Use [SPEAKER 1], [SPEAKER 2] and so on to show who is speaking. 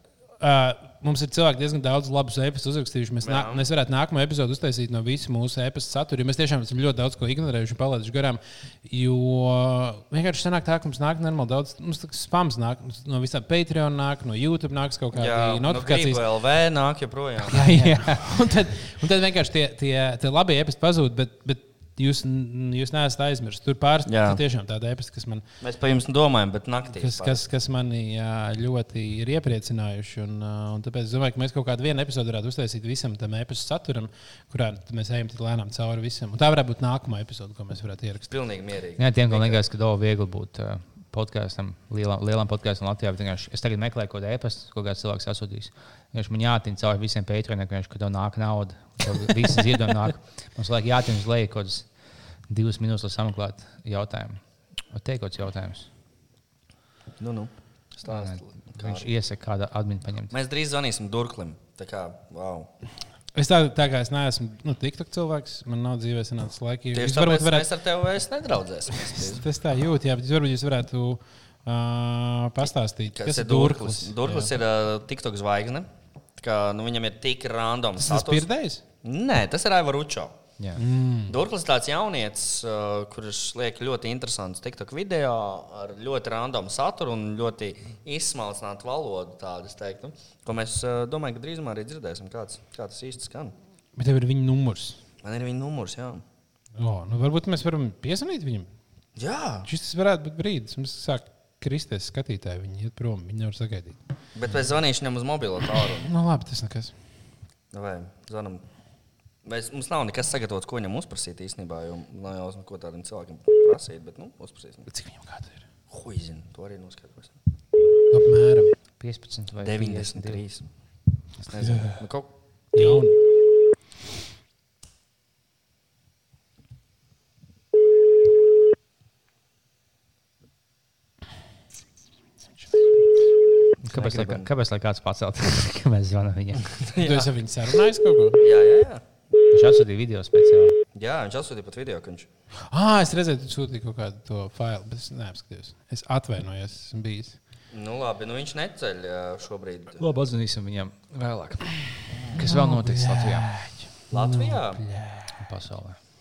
[SPEAKER 1] uh, mums ir cilvēki diezgan daudz labus e-pastus uzrakstījuši. Mēs, nā, mēs varētu nākamo epizodu uztaisīt no visu mūsu e-pasta satura, jo mēs tiešām esam ļoti daudz ko ignorējuši un palaiduši garām. Jo vienkārši sanāk tā, ka mums nāk normāli daudz, mums tā kā spams nāk mums no visām Patreon, nāk no YouTube, nāk kaut kāda
[SPEAKER 2] no
[SPEAKER 1] notifikācija.
[SPEAKER 2] Grību LV nāk joprojām.
[SPEAKER 1] Jā, jā. un, tad, un tad vienkārši tie, tie, tie labi ēpasti pazūd, bet, bet jūs, n- jūs neesat aizmirsuši. Tur pāris
[SPEAKER 2] Jā.
[SPEAKER 1] tie tiešām tādi ēpasti, kas man,
[SPEAKER 2] Mēs par jums domājam, bet naktī.
[SPEAKER 1] kas,
[SPEAKER 2] pat.
[SPEAKER 1] kas, kas mani jā, ļoti ir iepriecinājuši. Un, uh, un tāpēc es domāju, ka mēs kaut kādu vienu epizodu varētu uztaisīt visam tam ēpastu saturam, kurā tad mēs ejam tik lēnām cauri visam. Un tā varētu būt nākamā epizode, ko mēs varētu ierakstīt.
[SPEAKER 2] Pilnīgi mierīgi.
[SPEAKER 3] Jā, tiem, kam liekas, ka daudz viegli būt uh, podkāstam, lielam, lielam podkāstam Latvijā. bet vienkārši Es tagad meklēju kaut kādu e-pastu, ko kāds cilvēks asūtīs. Vienkārši Man jāatņem cauri visiem patroniem, ka tev nāk nauda. Tev visi ziedojumi nāk. Mums laikam jāatņem uz leju kaut kādas divas minūtes, lai sameklētu jautājumu. Vai te ir kaut kāds jautājums?
[SPEAKER 2] Nu, nu.
[SPEAKER 3] Nē, Viņš iesaka kādu adminu paņemt.
[SPEAKER 2] Mēs drīz zvanīsim Durklim. Tā kā, wow.
[SPEAKER 1] Es tā, tā kā es neesmu nu, TikTok cilvēks, man nav dzīvē sanācis laika.
[SPEAKER 2] Tieši
[SPEAKER 1] Jūs
[SPEAKER 2] tāpēc
[SPEAKER 1] varbūt
[SPEAKER 2] varētu...
[SPEAKER 1] varētu
[SPEAKER 2] mēs ar tevi vairs nedraudzēsimies.
[SPEAKER 1] Tas tā jūt, jā, bet varbūt jūs varētu uh, pastāstīt, kas, kas ir
[SPEAKER 2] Durklis?
[SPEAKER 1] Durklis.
[SPEAKER 2] Durklis ir uh, TikTok zvaigzne. Tā Kā, nu, viņam ir tik random.
[SPEAKER 1] Tas tas
[SPEAKER 2] status.
[SPEAKER 1] pirdējis?
[SPEAKER 2] Nē, tas ir Aivar Učo.
[SPEAKER 3] Jā.
[SPEAKER 2] Mm. Durklis ir tāds jaunietis, uh, kurš liek ļoti interesants TikTok video ar ļoti randomu saturu un ļoti izsmalcinātu valodu, tādu es teiktu, ko mēs uh, domājam, ka drīzumā arī dzirdēsim, kāds, kā tas īsti skan.
[SPEAKER 1] Bet tev ir viņa numurs.
[SPEAKER 2] Man ir viņa numurs, jā.
[SPEAKER 1] O, nu varbūt mēs varam piesaistīt viņam.
[SPEAKER 2] Jā,
[SPEAKER 1] Šis tas varētu būt brīdis, kad mums sāk kristies skatītāji. Viņi iet prom, viņi nevar sagaidīt.
[SPEAKER 2] bet es zvanīšu viņam uz mobilo tālu.
[SPEAKER 1] Nu, labi, tas nekas.
[SPEAKER 2] Vai zvanam? Vai es- mums nav nekas sagatavots, ko viņam uzprasīt īstenībā. Jo nav jau zināms, ko tādam cilvēkam prasīt. Bet, nu, uzprasīsim.
[SPEAKER 1] Cik viņam gada ir?
[SPEAKER 2] Huizin, to arī noskaidrosim.
[SPEAKER 1] Apmēram.
[SPEAKER 3] 15 vai 92.
[SPEAKER 2] 93. Es nezinu, nu, kaut
[SPEAKER 1] Jaun.
[SPEAKER 3] Kāpēc, lai, kāpēc lai kāds pacelt? Ka mēs zvanām viņam.
[SPEAKER 1] Tu esi ar viņu sarunājis kaut ko?
[SPEAKER 2] jā, jā, jā.
[SPEAKER 3] Viņš atsūtīja video speciāli.
[SPEAKER 2] jā, viņš atsūtīja pat video, ka viņš
[SPEAKER 1] Ah, es redzēju, tu sūtīji kaut kādu to failu, bet es neapskatījos. Es atvainojos, esmu bijis.
[SPEAKER 2] nu, labi, nu, viņš neceļ ā, šobrīd
[SPEAKER 3] Labi, atzvanīsim viņam vēlāk. Kas vēl notiks Latvijā?
[SPEAKER 2] Latvijā.
[SPEAKER 3] un Pasaulē.